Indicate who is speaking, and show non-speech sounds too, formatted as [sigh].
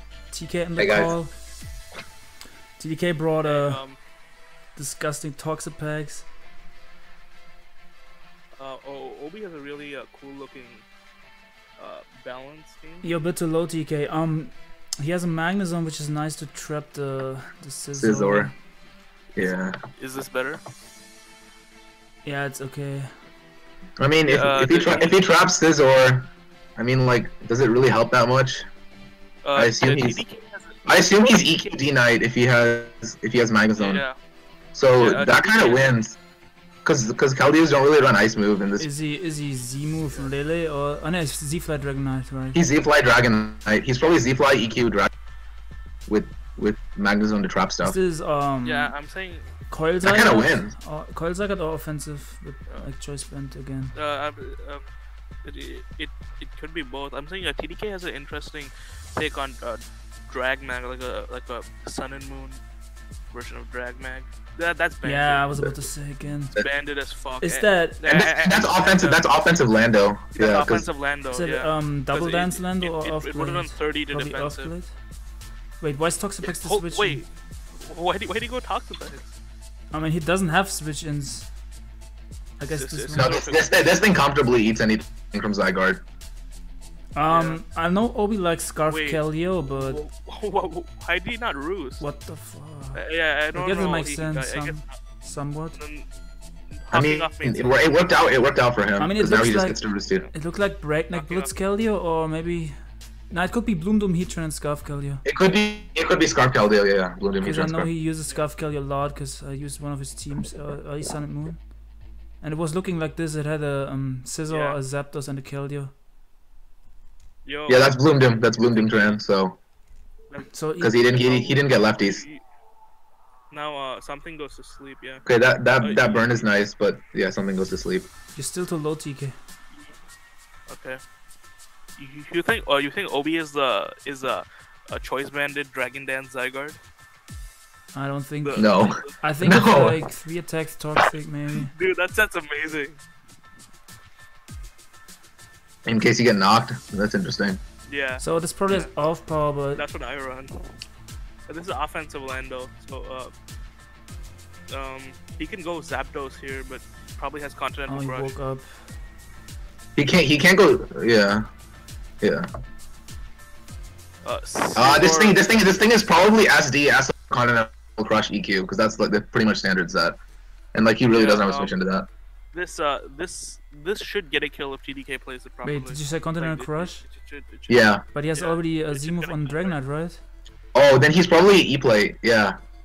Speaker 1: TK in the
Speaker 2: Hey,
Speaker 1: call. TDK brought uh,
Speaker 3: um,
Speaker 1: disgusting Toxapex.
Speaker 3: uh, oh, Obi has a really uh, cool looking uh, balance team.
Speaker 1: You're a bit too low, TK. Um, he has a Magnezone, which is nice to trap the the Scizor.
Speaker 2: Scizor. Yeah.
Speaker 3: Is this better?
Speaker 1: Yeah, it's okay.
Speaker 2: I mean, if,
Speaker 3: Uh,
Speaker 2: if he
Speaker 3: the-
Speaker 2: tra- if he traps Scizor, I mean, like, does it really help that much?
Speaker 3: Uh,
Speaker 2: I assume he's-
Speaker 3: TDK has a-
Speaker 2: I assume he's EQD Knight if he has if he has Magnezone.
Speaker 3: Yeah,
Speaker 2: So
Speaker 3: Yeah,
Speaker 2: that kind of wins. Cause, cause Keldeos don't really run Ice Move in this.
Speaker 1: Is he is he Z move Lele or oh no, it's Z Fly Dragonite, right?
Speaker 2: He's Z-Fly Dragon Knight. He's probably Z-Fly EQ Dragon with with Magnezone to trap
Speaker 1: Is
Speaker 2: stuff.
Speaker 1: this is um
Speaker 3: yeah. I'm saying
Speaker 1: Coil
Speaker 2: That kinda
Speaker 1: Zygarde?
Speaker 2: wins.
Speaker 1: Or, Coil Zygarde or offensive with
Speaker 3: Yeah.
Speaker 1: like choice band again?
Speaker 3: uh, um, um, it, it it could be both. I'm saying uh, TDK has an interesting take on uh, Dragmag, like a like a Sun and Moon version of Drag Mag. That that's banded.
Speaker 1: Yeah, I was about to say again.
Speaker 3: It's banded as fuck.
Speaker 1: Is
Speaker 3: and-
Speaker 1: that
Speaker 2: And that, that's offensive. That's offensive Lando.
Speaker 3: That's
Speaker 2: Yeah, 'cause
Speaker 3: offensive Lando.
Speaker 1: is it
Speaker 3: yeah.
Speaker 1: um double
Speaker 3: 'Cause
Speaker 1: dance
Speaker 3: it,
Speaker 1: Lando
Speaker 3: it,
Speaker 1: or
Speaker 3: it,
Speaker 1: off
Speaker 3: it would have done 30 to
Speaker 1: Probably off
Speaker 3: defensive.
Speaker 1: blade. Wait, why is Toxapex the
Speaker 3: Ho-
Speaker 1: switch?
Speaker 3: wait, why do, why do you go talk to that?
Speaker 1: I mean, he doesn't have switch ins. I guess
Speaker 3: This
Speaker 1: this.
Speaker 2: no, this, this this thing comfortably eats anything from Zygarde.
Speaker 1: Um, I know Obi likes Scarf
Speaker 3: Wait.
Speaker 1: Keldeo, but
Speaker 3: Wh- wh- why did he not roost?
Speaker 1: what the fuck?
Speaker 3: Uh, yeah, I
Speaker 1: I
Speaker 3: don't I
Speaker 1: guess
Speaker 3: know.
Speaker 1: it makes
Speaker 3: he-
Speaker 1: sense.
Speaker 3: I, I guess
Speaker 1: somewhat.
Speaker 2: I mean,
Speaker 3: hopping off made
Speaker 2: it, it worked out. It worked out for him.
Speaker 1: I mean, it
Speaker 2: 'cause now
Speaker 1: looks
Speaker 2: he just
Speaker 1: like-
Speaker 2: gets to.
Speaker 1: It looked like Breakneck
Speaker 3: Okay,
Speaker 1: Blitz
Speaker 3: okay.
Speaker 1: Keldeo, or maybe. No, it could be Bloom Doom Heatran and Scarf Keldeo.
Speaker 2: It could be. It could be Scarf Keldeo. Yeah, yeah. Bloom
Speaker 1: Because I know
Speaker 2: Scarf.
Speaker 1: he uses Scarf Keldeo a lot, because I used one of his teams, uh, early Sun and Moon. And it was looking like this. It had a um, Scizor,
Speaker 3: Yeah.
Speaker 1: a Zapdos, and a Keldeo.
Speaker 3: Yo,
Speaker 2: Yeah, that's Bloomdoom. That's Bloom Doom Tran. So
Speaker 1: So
Speaker 2: because he didn't he, he didn't get lefties.
Speaker 3: Now uh, something goes to sleep. Yeah.
Speaker 2: Okay, that that
Speaker 3: Uh,
Speaker 2: that burn is nice, but yeah, something goes to sleep.
Speaker 1: you're still too low, TK.
Speaker 3: Okay. You, you- you think? Oh, you think Obi is the is a a choice banded Dragon Dance Zygarde?
Speaker 1: I don't think.
Speaker 3: The-
Speaker 2: No.
Speaker 1: I [laughs] think it's
Speaker 2: No.
Speaker 1: like three attacks, toxic maybe.
Speaker 3: Dude, that's that's amazing.
Speaker 2: In case you get knocked, that's interesting.
Speaker 3: Yeah.
Speaker 1: So this probably is off power, but
Speaker 3: That's what I run. But this is offensive Lando, so uh, um, he can go Zapdos here, but probably has Continental
Speaker 1: oh, he
Speaker 3: Crush.
Speaker 1: woke up.
Speaker 2: He can't. He can't go. Yeah. Yeah.
Speaker 3: Uh,
Speaker 2: Uh, this thing. This thing. This thing is probably SD as Continental Crush EQ because that's like the pretty much standard set, and like he really
Speaker 3: Yeah,
Speaker 2: doesn't have a
Speaker 3: um,
Speaker 2: switch into that.
Speaker 3: This uh, this this should get a kill if TDK plays it properly.
Speaker 1: Wait, did you say Continental
Speaker 3: Like,
Speaker 1: Crush?
Speaker 3: it- it should- it should-
Speaker 2: Yeah.
Speaker 1: But he has
Speaker 3: Yeah,
Speaker 1: already a
Speaker 3: it's
Speaker 1: move on
Speaker 3: kill
Speaker 1: Dragonite, right?
Speaker 2: Oh, then he's probably E plate. Yeah.